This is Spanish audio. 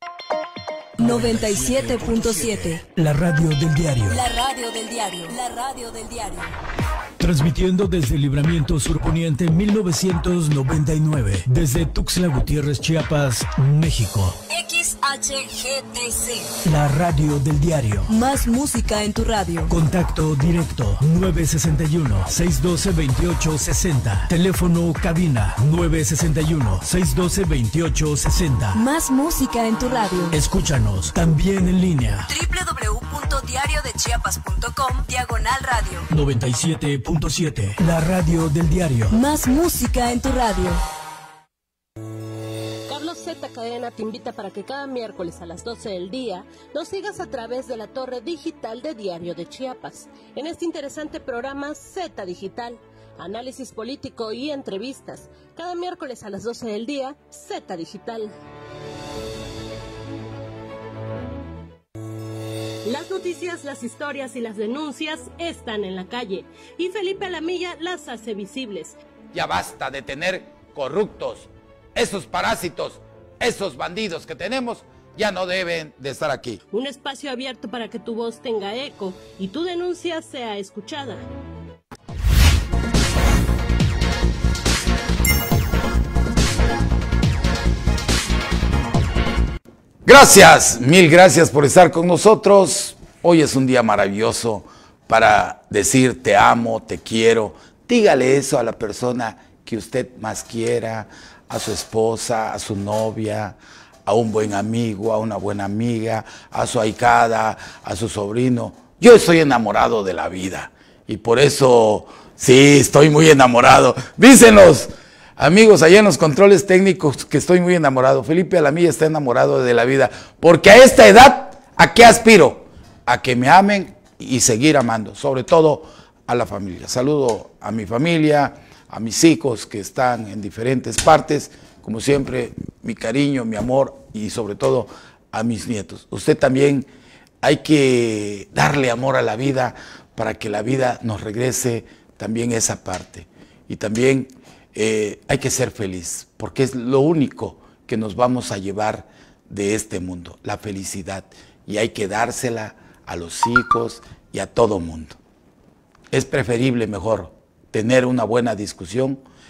97.7. La radio del diario. La radio del diario. La radio del diario. Transmitiendo desde Libramiento Surponiente 1999. Desde Tuxtla Gutiérrez, Chiapas, México. XHGTC. La radio del diario. Más música en tu radio. Contacto directo 961-612-2860. Teléfono cabina 961-612-2860. Más música en tu radio. Escúchanos también en línea. www.diariodechiapas.com Diagonal Radio. 97.7. La radio del diario. Más música en tu radio. Z Cadena te invita para que cada miércoles a las 12 del día nos sigas a través de la torre digital de Diario de Chiapas. En este interesante programa Z Digital, análisis político y entrevistas. Cada miércoles a las 12 del día, Z Digital. Las noticias, las historias y las denuncias están en la calle y Felipe Alamilla las hace visibles. Ya basta de tener corruptos, esos parásitos esos bandidos que tenemos ya no deben de estar aquí. Un espacio abierto para que tu voz tenga eco y tu denuncia sea escuchada. Gracias, mil gracias por estar con nosotros. Hoy es un día maravilloso para decir te amo, te quiero. Dígale eso a la persona que usted más quiera, a su esposa, a su novia, a un buen amigo, a una buena amiga, a su ahijada, a su sobrino. Yo estoy enamorado de la vida y por eso, sí, estoy muy enamorado. Dicen los amigos allá en los controles técnicos que estoy muy enamorado. Felipe Alamilla está enamorado de la vida porque a esta edad, ¿a qué aspiro? A que me amen y seguir amando, sobre todo a la familia. Saludo a mi familia a mis hijos que están en diferentes partes, como siempre, mi cariño, mi amor y sobre todo a mis nietos. Usted también hay que darle amor a la vida para que la vida nos regrese también esa parte. Y también eh, hay que ser feliz, porque es lo único que nos vamos a llevar de este mundo, la felicidad. Y hay que dársela a los hijos y a todo mundo. Es preferible mejor tener una buena discusión